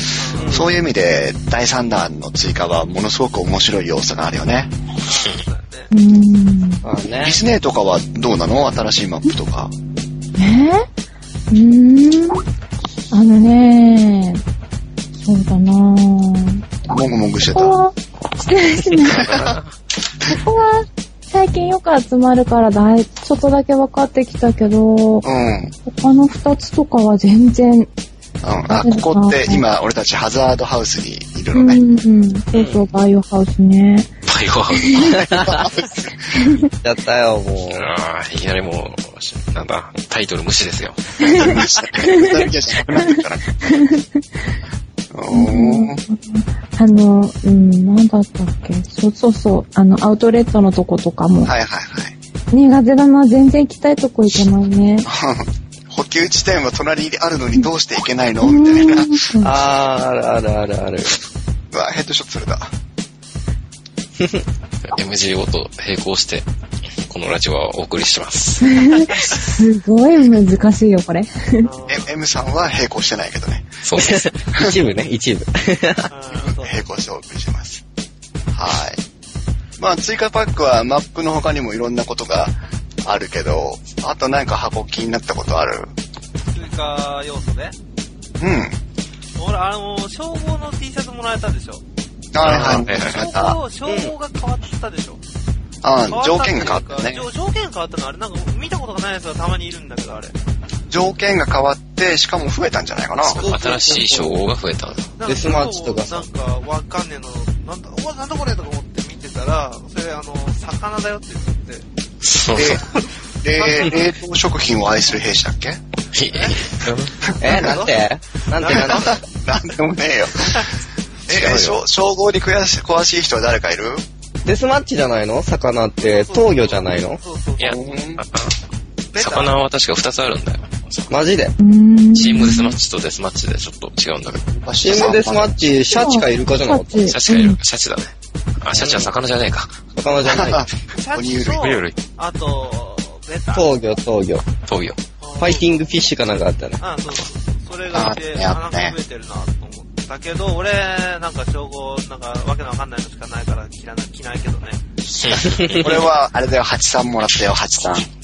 そういう意味で、第3弾の追加はものすごく面白い要素があるよね。そうだねうんそうねリ。スネーとかはどうなの新しいマップとか。えー、うーん。あのねそうだなぁ。もぐもぐしてここた。は、してないしてない。ここは、最近よく集まるからだい、ちょっとだけ分かってきたけど、うん。他の二つとかは全然、うん、あ、ここって今、俺たちハザードハウスにいるのね。うんうん。そうそう、バイオハウスね。バイオハウス。やったよ、もう。ああ、いきなりもう、なんだ、タイトル無視ですよ。おーあの、うん、なんだったっけそうそうそう、あの、アウトレットのとことかも。はいはいはい。苦手だな、全然行きたいとこ行けないね。補給地点は隣にあるのにどうしていけないのうみたいな。んあー、あるあるあるある。うわ、ヘッドショットそれだ。 MGO と並行して、このラジオはお送りします。すごい難しいよ、これ。 え M さんは並行してないけどね。そうです。一部ね、一部。うんそう並行してお送りしてます。はい。まあ、追加パックはマップの他にもいろんなことがあるけど、あとなんか箱気になったことある追加要素で。うん。俺、あの、称号の T シャツもらえたでしょ。はいはい。はい称あ号、称号が変わったでしょ。あ、条件が変わったねじ。ょ条件変わったのあれ、なんか見たことがないやつがたまにいるんだけど、あれ。条件が変わって、しかも増えたんじゃないかな。新しい称号が増えたの。なんデスマッチとかさなんかわかんねえの、なんだ、おなんだこれとか思って見てたら、それあの、魚だよって言って、 そうで、で冷凍食品を愛する兵士だっけえ、なんてなんてなんてなんでもねえよ。え、え、しょ称号に詳し詳しい人は誰かいるデスマッチじゃないの魚って、闘魚じゃないのそうそうそう。いや、出た魚は確か2つあるんだよ。マジでうんチームデスマッチとデスマッチでちょっと違うんだけど。チーム デスマッチ、シャチかイルカじゃなかっシャチたシャチがいる。シャチだね。あ、シャチは魚じゃねえか。魚じ ゃない。シャ哺チ乳と類。哺乳類。あと、出た。闘魚、闘魚。フ闘魚。ファイティングフィッシュかなんかあったね。あそうそうそう。それがいて、ああなんか増えてるなと思ったけど、俺、なんか称号、なんかわけのわかんないのしかないから着らな着ないけどね。これは、あれだよ、83もらったよ、83。